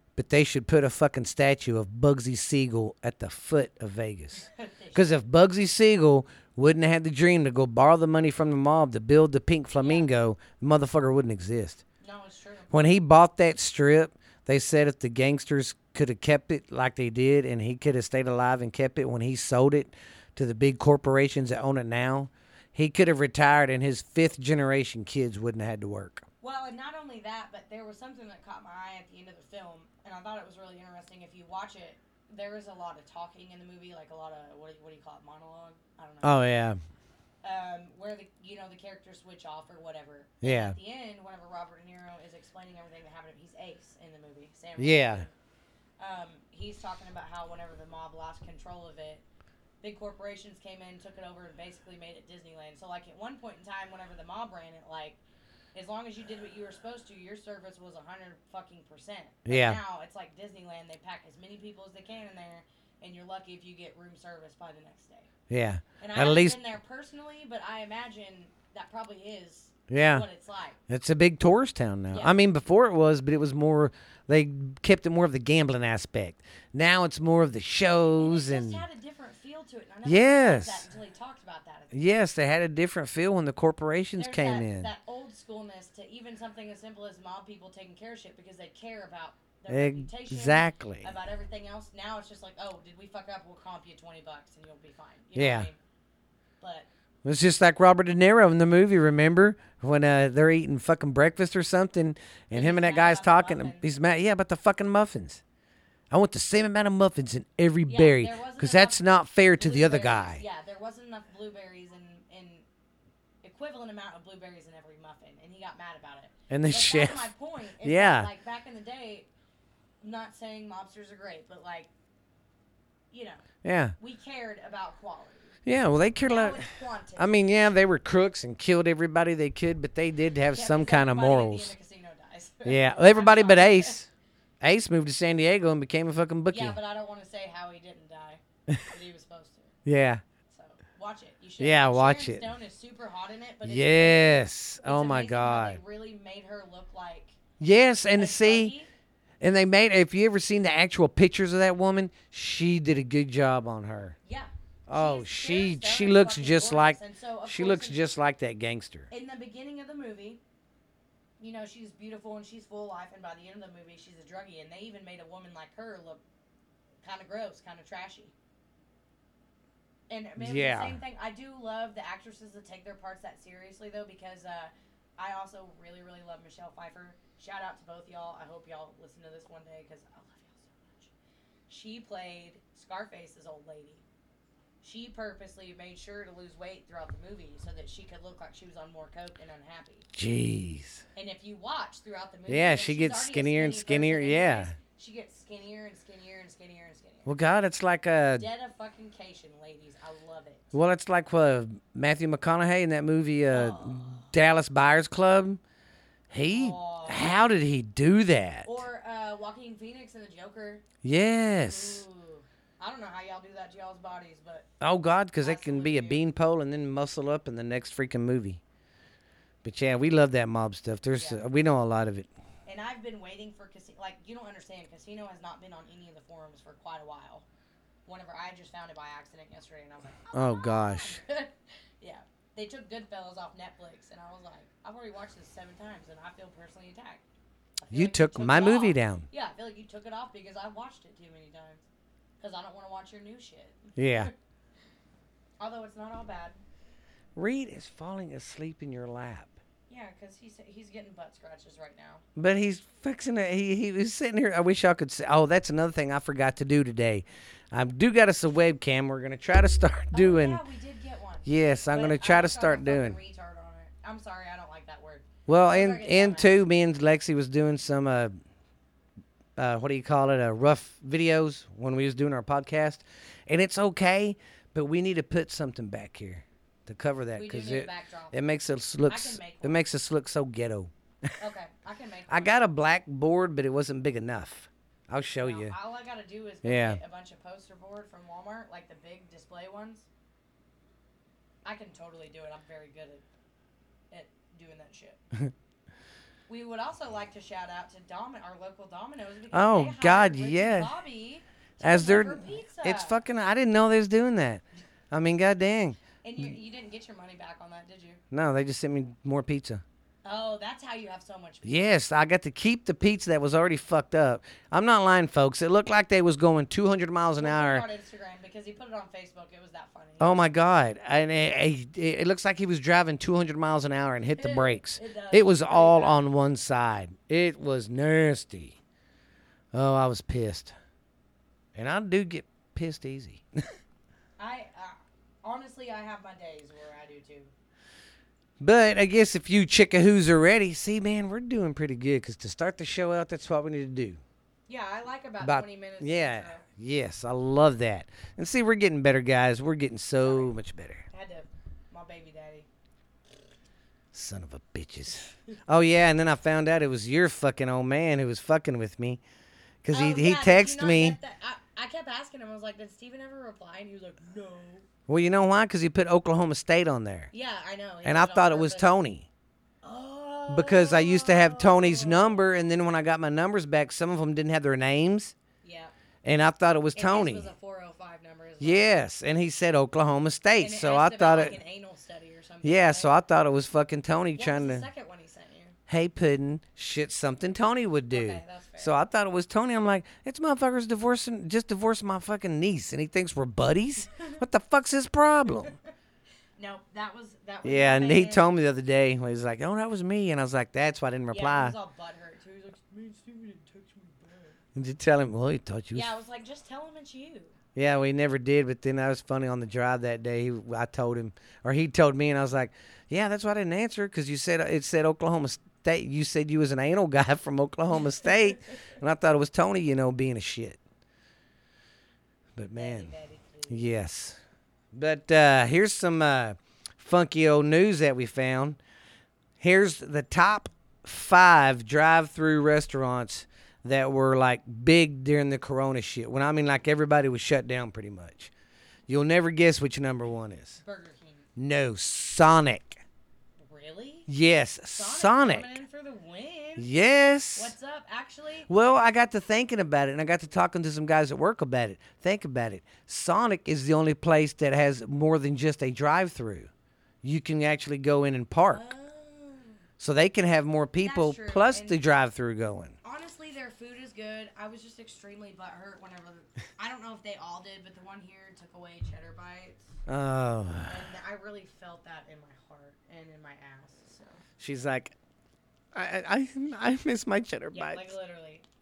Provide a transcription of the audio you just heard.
but they should put a fucking statue of Bugsy Siegel at the foot of Vegas. Because if Bugsy Siegel wouldn't have had the dream to go borrow the money from the mob to build the Pink Flamingo, the motherfucker wouldn't exist. no, it's true. When he bought that strip, they said if the gangsters could have kept it like they did and he could have stayed alive and kept it when he sold it to the big corporations that own it now, he could have retired and his fifth generation kids wouldn't have had to work. Well, and not only that, but there was something that caught my eye at the end of the film, and I thought it was really interesting. If you watch it, there is a lot of talking in the movie, like a lot of what do you, what do you call it, monologue? I don't know. Oh, yeah. um, where the you know the characters switch off or whatever. Yeah. At the end, whenever Robert De Niro is explaining everything that happened, he's Ace in the movie. Sam. Yeah. Um, he's talking about how whenever the mob lost control of it, big corporations came in, took it over, and basically made it Disneyland. So like at one point in time, whenever the mob ran it, like as long as you did what you were supposed to, your service was a hundred fucking percent. But Yeah. Now it's like Disneyland; they pack as many people as they can in there, and you're lucky if you get room service by the next day. Yeah. And I At haven't least- been there personally, but I imagine that probably is Yeah. what it's like. It's a big tourist town now. Yeah. I mean, before it was, but it was more. They kept it more of the gambling aspect. Now it's more of the shows it and just had a different feel to it. And I never realized Yes. that until he talked about that. yes, they had a different feel when the corporations There's came that, in. that old schoolness to even something as simple as mob people taking care of shit because they care about their reputation, exactly. about everything else. Now it's just like, oh, did we fuck up? We'll comp you twenty bucks and you'll be fine. You know Yeah. what I mean? But It's just like Robert De Niro in the movie. Remember when uh, they're eating fucking breakfast or something, and him he's and mad that guy's about the talking. and muffins. He's mad, yeah, about the fucking muffins. I want the same amount of muffins in every Yeah, berry there wasn't because that's not fair to the other blueberries- guy. Yeah, there wasn't enough blueberries and in equivalent amount of blueberries in every muffin, and he got mad about it. And the But chef, That's my point. is that, Yeah. like back in the day, not saying mobsters are great, but like, you know, yeah, we cared about quality. yeah. Well, they care Now like. it's quantity. I mean, yeah, they were crooks and killed everybody they could, but they did have Yeah, some 'cause kind of everybody at the end morals. of Casino dies. yeah, everybody but I'm sorry. Ace. Ace moved to San Diego and became a fucking bookie. Yeah, Yeah, but I don't want to say how he didn't die, but he was supposed to. yeah. So watch it. You should. Yeah, Sharon watch it. Stone is super hot in it, but it's yes. It's Oh my amazing how they God. really made her look like. Yes, a and see, druggie. and they made. If you ever seen the actual pictures of that woman, she did a good job on her. Yeah. Oh, She's Sharon she Stone she is looks fucking just gorgeous. like And so, of she course, looks in- just like that gangster. In the beginning of the movie, you know she's beautiful and she's full of life, and by the end of the movie, she's a druggie, and they even made a woman like her look kind of gross, kind of trashy. And I mean, it was Yeah. the same thing. I do love the actresses that take their parts that seriously, though, because uh, I also really, really love Michelle Pfeiffer. Shout out to both y'all. I hope y'all listen to this one day because I love y'all so much. She played Scarface's old lady. She purposely made sure to lose weight throughout the movie so that she could look like she was on more coke and unhappy. Jeez. And if you watch throughout the movie, Yeah, and she she's gets already a skinnier and skinny person skinnier, yeah. anyways, she gets skinnier and skinnier and skinnier and skinnier. Well, God, it's like a Dead of fucking cation, ladies. I love it. well, it's like uh, Matthew McConaughey in that movie uh, Dallas Buyers Club. He, Oh. how did he do that? Or uh, Joaquin Phoenix and the Joker. yes. Ooh. I don't know how y'all do that to y'all's bodies, but Oh God, because it can be a Absolutely. beanpole and then muscle up in the next freaking movie. But yeah, we love that mob stuff. There's Yeah. uh, we know a lot of it. and I've been waiting for Casino. Like you don't understand, Casino has not been on any of the forums for quite a while. Whenever I just found it by accident yesterday, and I was like, Oh gosh. yeah, they took Goodfellas off Netflix, and I was like, I've already watched this seven times, and I feel personally attacked. I feel You like took my it movie off. down. Yeah, I feel like you took it off because I watched it too many times. Because I don't want to watch your new shit. Yeah. Although it's not all bad. Reed is falling asleep in your lap. Yeah, because he's he's getting butt scratches right now. But he's fixing it. He, he was sitting here. I wish I could see. Oh, that's another thing I forgot to do today. I do got us a webcam. We're going to try to start Oh, doing. yeah, we did get one. Yes, But I'm uh, going I to try to looked like a start fucking doing. retard on it. I'm sorry, I don't like that word. Well, We're and gonna get and that. two, me and Lexi was doing some uh, uh, what do you call it? Uh, rough videos when we was doing our podcast, and it's okay, but we need to put something back here to cover that We do because need a it backdrop. it makes us look I s- can make it one. makes us look so ghetto. Okay, I can make. I one. got a blackboard, but it wasn't big enough. I'll show Now, you. All I gotta do is go Yeah. get a bunch of poster board from Walmart, like the big display ones. I can totally do it. I'm very good at at doing that shit. we would also like to shout out to Domin, our local Domino's. Because Oh, they hired God, Ricky yeah. Bobby to As deliver they're, pizza. it's fucking. I didn't know they was doing that. I mean, god dang. And Hmm. you, you didn't get your money back on that, did you? No, they just sent me more pizza. Oh, that's how you have so much. Yes, I got to keep the pizza that was already fucked up. I'm not lying, folks. It looked like they was going 200 miles an We'll put it hour. on Instagram because he put it on Facebook. It was that funny. Oh my god! And it, it, it looks like he was driving 200 miles an hour and hit the It- brakes. it does. It was all on one side. It was nasty. Oh, I was pissed, and I do get pissed easy. I uh, honestly, I have my days where I do too. But I guess if you chickahoos are ready, see, man, we're doing pretty good because to start the show out, that's what we need to do. Yeah, I like about, About- 20 minutes. Yeah. or Yes, I love that. And see, we're getting better, guys. We're getting so much better. so. Had to, my baby daddy. Son of a bitches. Oh yeah, and then I found out it was your fucking old man who was fucking with me, cause he Oh, he yeah, did you texted not me. get that? I, I kept asking him. I was like, "Did Steven ever reply?" And he was like, "No." Well, you know why? Cause he put Oklahoma State on there, Yeah, I know. he and did I on thought it was purpose. Tony Oh. because I used to have Tony's number, and then when I got my numbers back, some of them didn't have their names, Oh. Yeah. and I thought it was And Tony. This was a 405 number. As well. Yes, and he said Oklahoma State, And it so I asked thought about, it. Like an anal study or something. Yeah, right? so I thought it was fucking Tony What trying was to. the second one he sent you? hey puddin shit something tony would do Okay, that's fair. so i thought it was tony i'm like it's motherfuckers divorcing just divorced my fucking niece and he thinks we're buddies what the fuck's his problem No, that was that. Was yeah my and he man. told me the other day he was like oh that was me and i was like that's why i didn't Yeah, he reply was all butthurt too. He was like, "Me and Steven didn't text me back." and you tell him well he thought you was Yeah, I was like, "Just tell him it's you." Yeah, we never did. But then that was funny on the drive that day. He, I told him, or he told me, and I was like, "Yeah, that's why I didn't answer because you said uh, it said Oklahoma State. You said you was an anal guy from Oklahoma State, and I thought it was Tony, you know, being a shit." But man, Daddy, daddy. yes. But uh, here's some uh, funky old news that we found. Here's the top five drive-through restaurants that were like big during the Corona shit. When I mean like everybody was shut down pretty much. You'll never guess which number one is. Burger King. No, Sonic. Really? Yes, Sonic. Coming in for the win. Yes. What's up? Actually, Well, I got to thinking about it, and I got to talking to some guys at work about it. Think about it. Sonic is the only place that has more than just a drive-through. You can actually go in and park, um, so they can have more people true, plus and- the drive-through going. honestly, their food is good. I was just extremely butthurt whenever. I don't know if they all did, but the one here took away cheddar bites, Oh, and I really felt that in my heart and in my ass. So she's like, I I, I miss my cheddar Yeah, bites like literally.